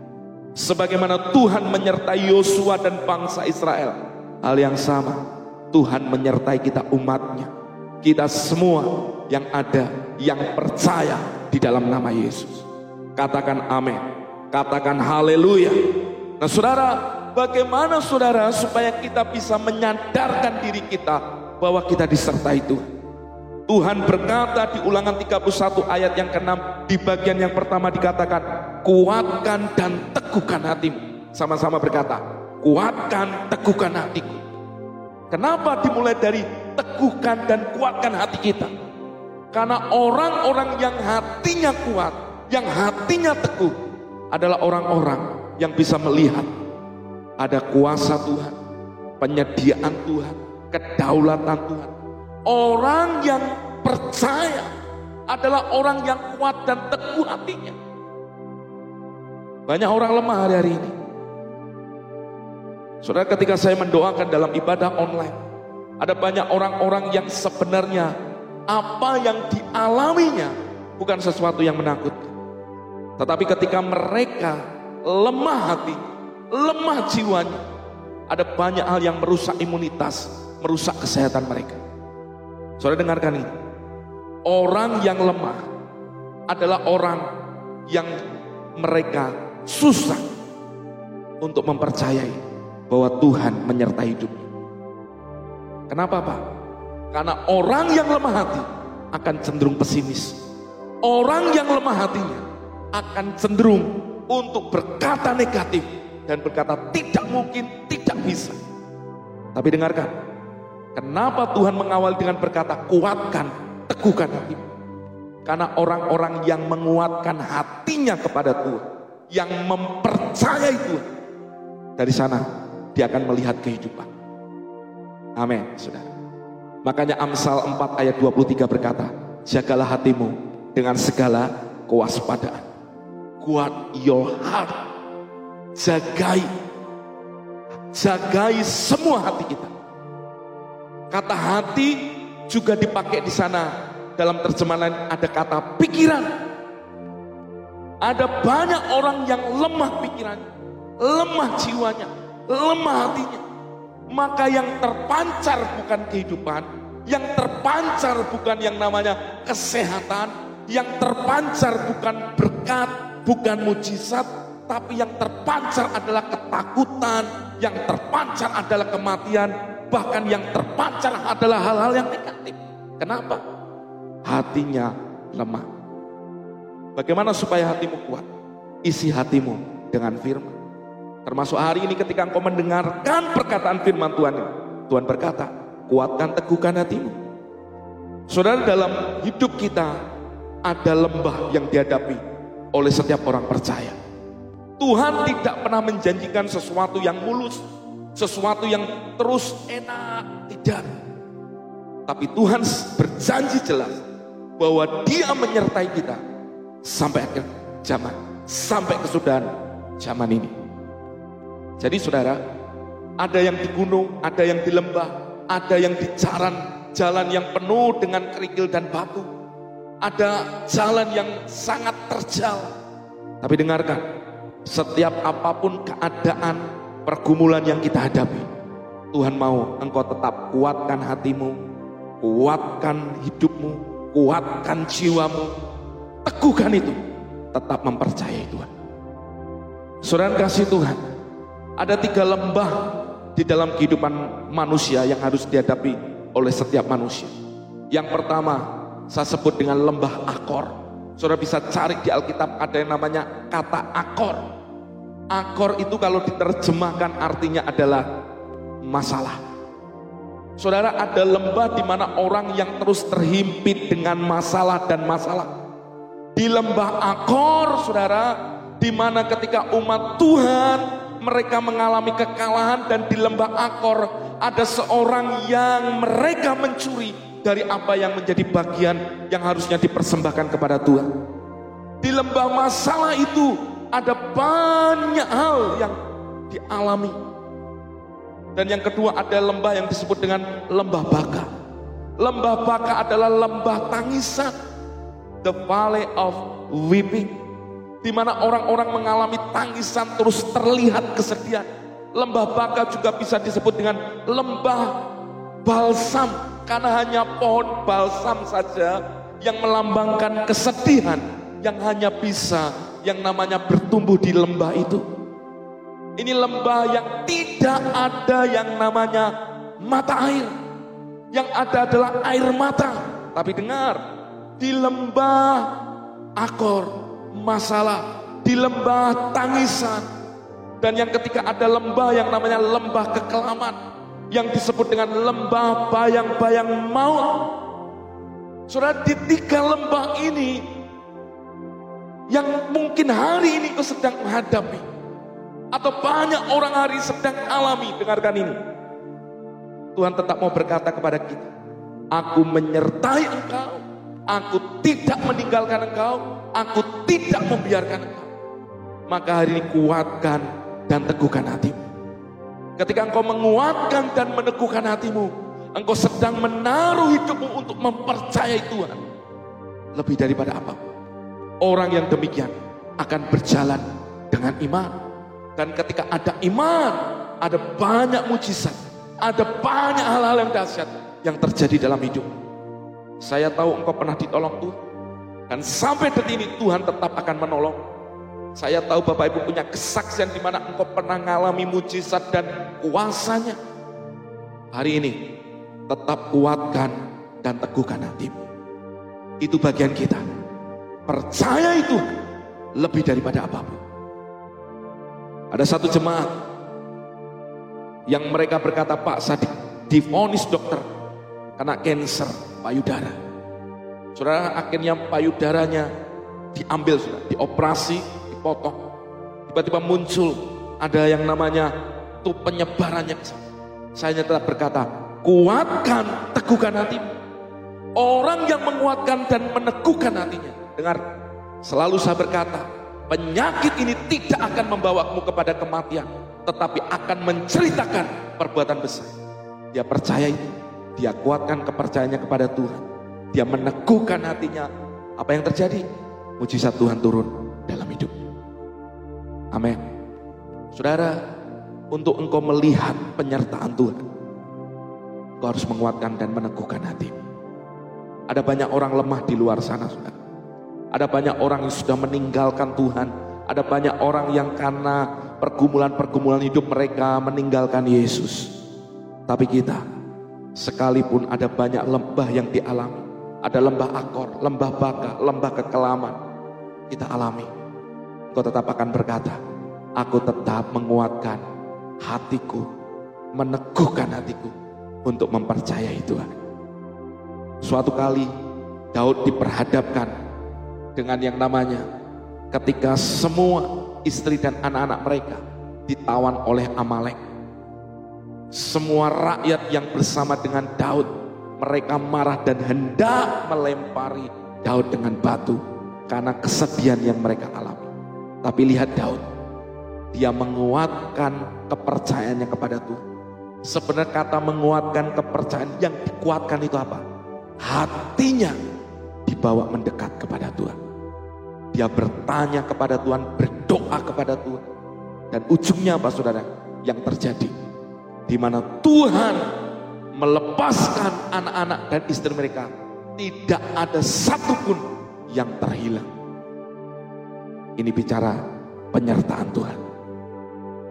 Sebagaimana Tuhan menyertai Yosua dan bangsa Israel, hal yang sama, Tuhan menyertai kita umatnya. Kita semua yang ada, yang percaya di dalam nama Yesus. Katakan amin, katakan haleluya. Nah saudara, bagaimana saudara supaya kita bisa menyadarkan diri kita bahwa kita disertai Tuhan. Tuhan berkata di ulangan 31 ayat yang ke-6 di bagian yang pertama dikatakan kuatkan dan teguhkan hatimu. Sama-sama berkata kuatkan teguhkan hatiku. Kenapa dimulai dari teguhkan dan kuatkan hati kita? Karena orang-orang yang hatinya kuat, yang hatinya teguh adalah orang-orang yang bisa melihat ada kuasa Tuhan, penyediaan Tuhan, kedaulatan Tuhan. Orang yang percaya adalah orang yang kuat dan teguh hatinya. Banyak orang lemah hari-hari ini. Saudara ketika saya mendoakan dalam ibadah online, ada banyak orang-orang yang sebenarnya apa yang dialaminya bukan sesuatu yang menakutkan. Tetapi ketika mereka lemah hati, lemah jiwanya, ada banyak hal yang merusak imunitas, merusak kesehatan mereka. Saudara dengarkan ini. Orang yang lemah adalah orang yang mereka susah untuk mempercayai bahwa Tuhan menyertai hidupnya. Kenapa Pak? Karena orang yang lemah hati akan cenderung pesimis. Orang yang lemah hatinya akan cenderung untuk berkata negatif dan berkata tidak mungkin, tidak bisa. Tapi dengarkan, kenapa Tuhan mengawal dengan berkata kuatkan, teguhkan hati. Karena orang-orang yang menguatkan hatinya kepada Tuhan, yang mempercayai Tuhan, dari sana dia akan melihat kehidupan. Amin, saudara. Makanya Amsal 4 ayat 23 berkata, jagalah hatimu dengan segala kewaspadaan. Guard your heart. Jagai. Jagai semua hati kita. Kata hati juga dipakai di sana dalam terjemahan ada kata pikiran. Ada banyak orang yang lemah pikirannya, lemah jiwanya, lemah hatinya. Maka yang terpancar bukan kehidupan, yang terpancar bukan yang namanya kesehatan, yang terpancar bukan berkat, bukan mujizat, tapi yang terpancar adalah ketakutan, yang terpancar adalah kematian, bahkan yang terpancar adalah hal-hal yang negatif. Kenapa? hatinya lemah. Bagaimana supaya hatimu kuat? Isi hatimu dengan firman. Termasuk hari ini ketika engkau mendengarkan perkataan firman Tuhan Tuhan berkata, kuatkan teguhkan hatimu. Saudara dalam hidup kita ada lembah yang dihadapi oleh setiap orang percaya. Tuhan tidak pernah menjanjikan sesuatu yang mulus, sesuatu yang terus enak, tidak. Tapi Tuhan berjanji jelas bahwa dia menyertai kita sampai akhir zaman, sampai kesudahan zaman ini. Jadi saudara, ada yang di gunung, ada yang di lembah, ada yang di jalan, jalan yang penuh dengan kerikil dan batu. Ada jalan yang sangat terjal. Tapi dengarkan, setiap apa pun keadaan pergumulan yang kita hadapi, Tuhan mau engkau tetap kuatkan hatimu, kuatkan hidupmu, kuatkan jiwamu, teguhkan itu, tetap mempercayai Tuhan. Saudara kasih Tuhan, ada tiga lembah di dalam kehidupan manusia yang harus dihadapi oleh setiap manusia. Yang pertama, saya sebut dengan lembah akor. Saudara bisa cari di Alkitab ada yang namanya kata akor. Akor itu kalau diterjemahkan artinya adalah masalah. Saudara ada lembah di mana orang yang terus terhimpit dengan masalah dan masalah. Di lembah Akor, saudara, di mana ketika umat Tuhan mereka mengalami kekalahan dan di lembah Akor ada seorang yang mereka mencuri dari apa yang menjadi bagian yang harusnya dipersembahkan kepada Tuhan. Di lembah masalah itu ada banyak hal yang dialami dan yang kedua ada lembah yang disebut dengan lembah baka. Lembah baka adalah lembah tangisan. The valley of weeping. Di mana orang-orang mengalami tangisan terus terlihat kesedihan. Lembah baka juga bisa disebut dengan lembah balsam. Karena hanya pohon balsam saja yang melambangkan kesedihan. Yang hanya bisa yang namanya bertumbuh di lembah itu. Ini lembah yang tidak ada yang namanya mata air. Yang ada adalah air mata. Tapi dengar, di lembah akor masalah, di lembah tangisan. Dan yang ketika ada lembah yang namanya lembah kekelaman. Yang disebut dengan lembah bayang-bayang maut. Saudara di tiga lembah ini yang mungkin hari ini kau sedang menghadapi atau banyak orang hari sedang alami dengarkan ini. Tuhan tetap mau berkata kepada kita aku menyertai engkau aku tidak meninggalkan engkau aku tidak membiarkan engkau. Maka hari ini kuatkan dan teguhkan hatimu. Ketika engkau menguatkan dan meneguhkan hatimu engkau sedang menaruh hidupmu untuk mempercayai Tuhan. Lebih daripada apa pun Orang yang demikian akan berjalan dengan iman. Dan ketika ada iman, ada banyak mujizat, ada banyak hal-hal yang dahsyat yang terjadi dalam hidup. Saya tahu engkau pernah ditolong Tuhan. Dan sampai detik ini Tuhan tetap akan menolong. Saya tahu Bapak Ibu punya kesaksian di mana engkau pernah mengalami mujizat dan kuasanya. Hari ini tetap kuatkan dan teguhkan hatimu. Itu bagian kita. Percaya itu lebih daripada apa pun. Ada satu jemaat yang mereka berkata, Pak, saya difonis dokter karena cancer payudara. Saudara, akhirnya payudaranya diambil, sudah, dioperasi, dipotong. Tiba-tiba muncul ada yang namanya itu penyebarannya. Saya tetap berkata, kuatkan, teguhkan hatimu. Orang yang menguatkan dan meneguhkan hatinya. Dengar, selalu saya berkata, penyakit ini tidak akan membawamu kepada kematian, tetapi akan menceritakan perbuatan besar. Dia percaya itu, dia kuatkan kepercayaannya kepada Tuhan. Dia meneguhkan hatinya. Apa yang terjadi? Mujizat Tuhan turun dalam hidup. Amin. Saudara, untuk engkau melihat penyertaan Tuhan, engkau harus menguatkan dan meneguhkan hatimu. Ada banyak orang lemah di luar sana, saudara. Ada banyak orang yang sudah meninggalkan Tuhan. Ada banyak orang yang karena pergumulan-pergumulan hidup mereka meninggalkan Yesus. Tapi kita, sekalipun ada banyak lembah yang dialami, ada lembah akor, lembah baka, lembah kekelaman, kita alami. Kau tetap akan berkata, aku tetap menguatkan hatiku, meneguhkan hatiku untuk mempercayai Tuhan. Suatu kali Daud diperhadapkan dengan yang namanya ketika semua istri dan anak-anak mereka ditawan oleh Amalek. Semua rakyat yang bersama dengan Daud mereka marah dan hendak melempari Daud dengan batu karena kesedihan yang mereka alami. Tapi lihat Daud, dia menguatkan kepercayaannya kepada Tuhan. Sebenarnya kata menguatkan kepercayaan yang dikuatkan itu apa? hatinya dibawa mendekat kepada Tuhan. Dia bertanya kepada Tuhan, berdoa kepada Tuhan. Dan ujungnya apa saudara? Yang terjadi. Di mana Tuhan melepaskan anak-anak dan istri mereka. Tidak ada satupun yang terhilang. Ini bicara penyertaan Tuhan.